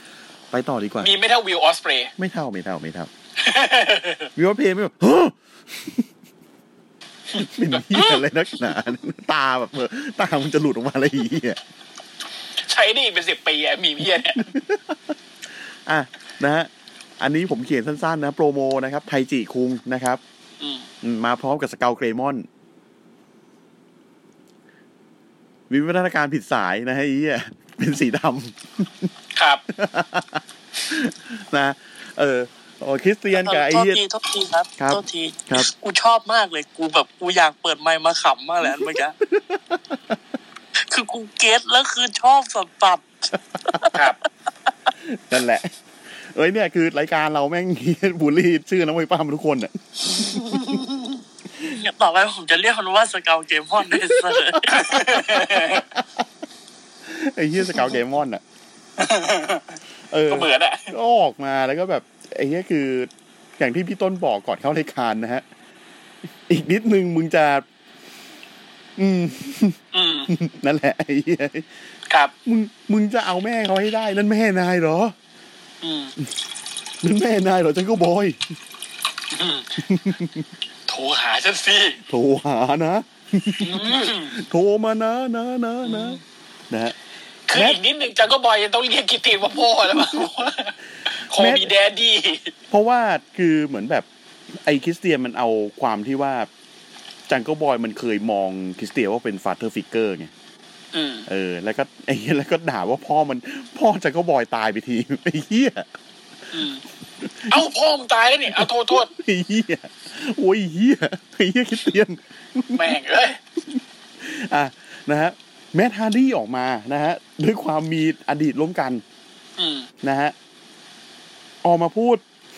ไปต่อดีกว่า มีไม่เท่าวิลออสเปรย์ ไม่เท่าไม่เท่าไม่เท่า วิวเพลย์ไม่แบบเฮ้อ เป็นเฮียอะไรนักหนาตาแบบเออตามันจะหลุดออกมาอะไรเฮีย ใช้ได้อีกเป็นสิบปีอะมีมเหี้ยเนี่ย อ่ะนะฮะอันนี้ผมเขียนสั้นๆนะ โปรโมนะครับ ไทจิคุงนะครับ อืม อืมมาพร้อมกับสเกลเกรมอน วิวัฒนาการผิดสายนะฮะไอ้เหี้ยเป็นสีด ครับ ำ นะเออโอ้คริสเตียนกับไอ้ โทษ เหี้ย ทีโทษทีครับ ครับ โทษที ครับ กูชอบมากเลยกูแบบกูอยากเปิดไมค์มาขำมากเลยอันเมื่อกี้ คือกูเก็ตแล้วคือชอบสัตว์ตัด ครับ นั่นแหละ เอ้ยเนี่ยคือรายการเราแม่ง เหี้ยบูลลี่ชื่อน้องไวยป้ามนทุกคนอ่ะ เนี่ยต่อไปผมจะเรียกมันว่าสเกลเกมอนได้เสมอ ไอ้เหี้ยสเกลเกรมอนอ่ะ เออ ก็เหมือนอะ ก็ออกมาแล้วก็แบบไอ้เนี้ยคืออย่างที่พี่ต้นบอกก่อนเข้ารายการนะฮะ อีกนิดนึงมึงจะ อืม อืม นั่นแหละไอ้เหี้ย ครับ มึงมึงจะเอาแม่เขาให้ได้นั่นแม่นายเหรอ อืม นั่นแม่นายเหรอฉันก็บอย อืมโทรหาฉันสิ โทรหานะ อืม โทรมานะนะนะนะนะฮะ คืออีกนิดหนึ่งจังก็บอยยังต้องเรียกกิตติว่าพ่อแล้วมั้งคอมีแดดดี้ เพราะว่าคือเหมือนแบบไอ้คริสเตียนมันเอาความที่ว่า จังก็บอยมันเคยมองคริสเตียนว่าเป็นฟาเธอร์ฟิกเกอร์ไง อืม เออแล้วก็ ไอ้เหี้ยแล้วก็ด่าว่าพ่อมัน พ่อจะก็บอยตายไปที ไอ้เหี้ย อืมเอ้าพ่อมึงตายแล้วนี่เอาโทษโทษ ไอ้เหี้ยโอ้ยไอ้เหี้ยไอ้เหี้ยคริดเตียน แม่งเอ้ย อ่ะนะฮะแมทฮาร์ดี้ออกมานะฮะด้วยความมีอดีตร่วมกัน อืม นะฮะออกมาพูด